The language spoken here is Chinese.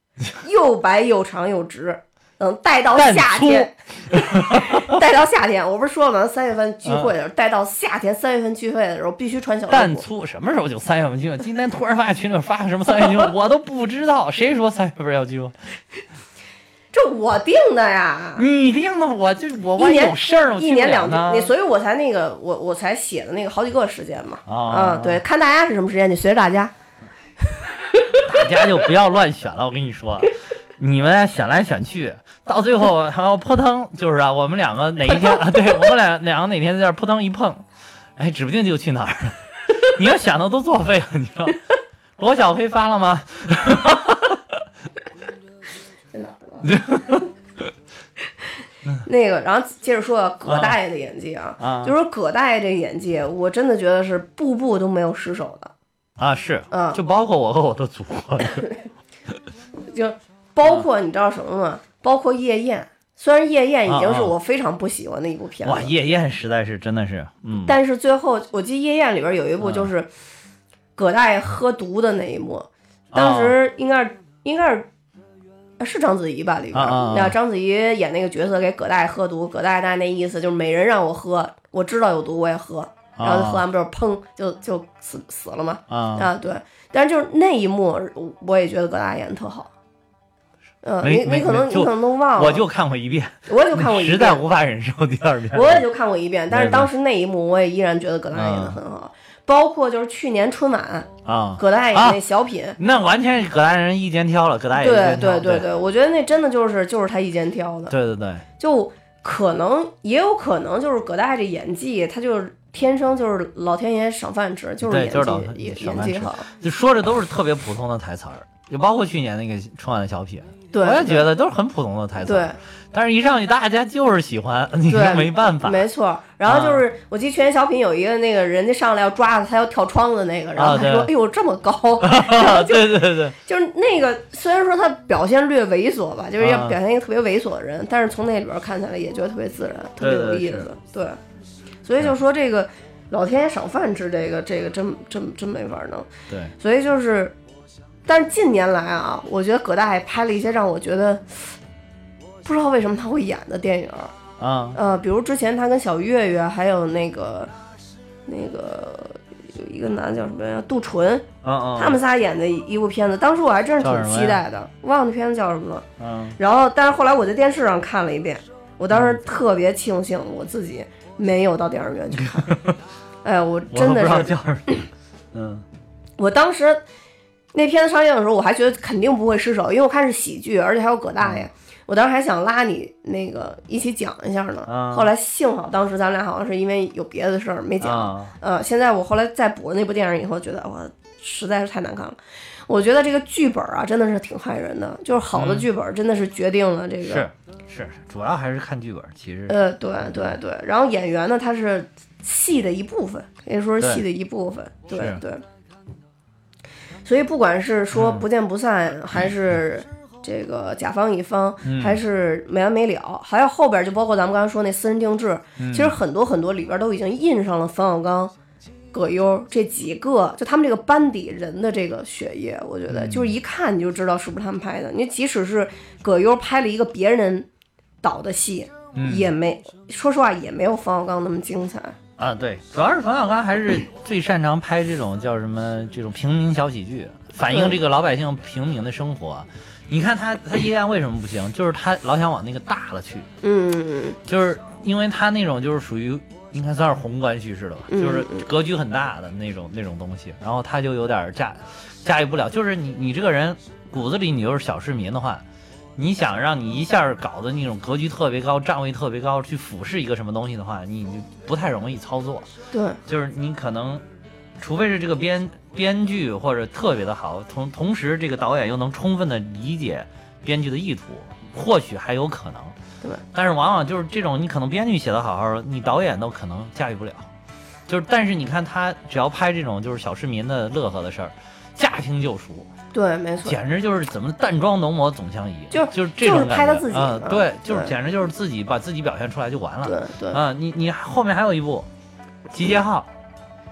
又白又长又直。等待到夏天，待到夏天，我不是说了吗？三月份聚会的时候，带到夏天三月份聚会的时候，必须穿小蛋内裤。粗什么时候就三月份聚会？今天突然发现群里发个什么三月份聚会，我都不知道，谁说三月份要聚会？这我定的呀，你定的，我就我万一有事儿，一年两你，。所以我才那个，我我才写的那个好几个时间嘛。啊啊，对，看大家是什么时间，你随着大家。大家就不要乱选了，我跟你说，你们选来选去，到最后还要扑腾，就是啊，我们两个哪一天 啊，对我们俩两个哪天在这扑腾一碰，哎，指不定就去哪儿了。你要想的都作废了，你知道？罗小黑发了吗？那个，然后接着说葛大爷的演技啊，啊。就说葛大爷这演技，我真的觉得是步步都没有失手的，啊，是，嗯。就包括我和我的祖国，就包括你知道什么吗？包括夜宴，虽然夜宴已经是我非常不喜欢的一部片子，哇，夜宴实在是真的是，嗯，但是最后我记得夜宴里边有一部就是葛大爷喝毒的那一幕，当时应该是应该是。呃是章子怡吧？里边，啊啊章子怡演那个角色给葛大爷喝毒，葛大爷大概那意思就是每人让我喝，我知道有毒我也喝，然后喝完不是砰就就死死了嘛？啊，啊，对，但是就是那一幕，我也觉得葛大爷演的特好。嗯、你你可能你可能都忘了，我就看过一遍，我也就看过 一遍实在，无法忍受第二遍。我也就看过一遍，但是当时那一幕我也依然觉得葛大爷演的很好，包括就是去年春晚啊，葛大爷啊。那小品，那完全是葛大人一肩挑了，葛大爷对对对。对对，我觉得那真的就是就是他一肩挑的，对对对，就可能也有可能就是葛大爷这演技，他就是天生就是老天爷赏饭吃，就是演对就是老技演演技好，就说着都是特别普通的台词儿，就包括去年那个春晚的小品，对，我也觉得都是很普通的台词，对。但是一上去大家就是喜欢，你没办法。没错，然后就是、我记得去年小品有一个那个人家上来要抓他，他要跳窗子那个，然后他说：“对哎呦这么高。对对对，” 就是那个虽然说他表现略猥琐吧，就是要啊表现一个特别猥琐的人，但是从那里边看起来也觉得特别自然，特别有意思。对，所以就说这个老天爷赏饭吃，这个这个真真真没法弄。对，所以就是，但是近年来啊，我觉得葛大爷拍了一些让我觉得不知道为什么他会演的电影儿。啊呃，比如之前他跟小岳岳，还有那个那个有一个男的叫什么呀，杜淳，他们仨演的一部片子，当时我还真是挺期待的，忘了那片子叫什么了。嗯然后，但是后来我在电视上看了一遍，我当时特别庆幸我自己没有到电影院去看。哎，我我真的是，嗯我当时那片子上映的时候，我还觉得肯定不会失手，因为我看是喜剧，而且还有葛大爷。我当时还想拉你那个一起讲一下呢，啊后来幸好当时咱俩好像是因为有别的事儿没讲，啊呃，现在我后来再补了那部电影以后，觉得哇，实在是太难看了。我觉得这个剧本啊，真的是挺害人的，就是好的嗯剧本真的是决定了这个，是是，主要还是看剧本，其实呃，对对对。然后演员呢，他是戏的一部分，可以说是戏的一部分，对是对。所以不管是说嗯不见不散，还是这个甲方乙方，嗯还是没完没了，还有后边就包括咱们刚才说那私人定制，嗯其实很多很多里边都已经印上了冯小刚、葛优这几个，就他们这个班底人的这个血液，我觉嗯得就是一看你就知道是不是他们拍的。你即使是葛优拍了一个别人导的戏，嗯也没说实话也没有冯小刚那么精彩。啊，对，主要是冯小刚还是最擅长拍这种叫什么这种平民小喜剧，反映这个老百姓平民的生活。你看他他夜宴为什么不行？就是他老想往那个大了去，嗯，就是因为他那种就是属于应该算是宏观叙事了吧，嗯就是格局很大的那种那种东西，然后他就有点驾驾驭不了。就是你你这个人骨子里你就是小市民的话，你想让你一下搞的那种格局特别高、站位特别高，去俯视一个什么东西的话，你你不太容易操作。对，就是你可能，除非是这个编编剧或者特别的好，同同时这个导演又能充分的理解编剧的意图，或许还有可能。对，但是往往就是这种，你可能编剧写的好好的，你导演都可能驾驭不了。就是，但是你看他只要拍这种就是小市民的乐呵的事儿，驾轻就熟，对，没错。简直就是怎么淡妆浓抹总相宜，就就是这种就是感觉拍他自己啊、对，就是简直就是自己把自己表现出来就完了。对对，啊，你你后面还有一部《集结号》，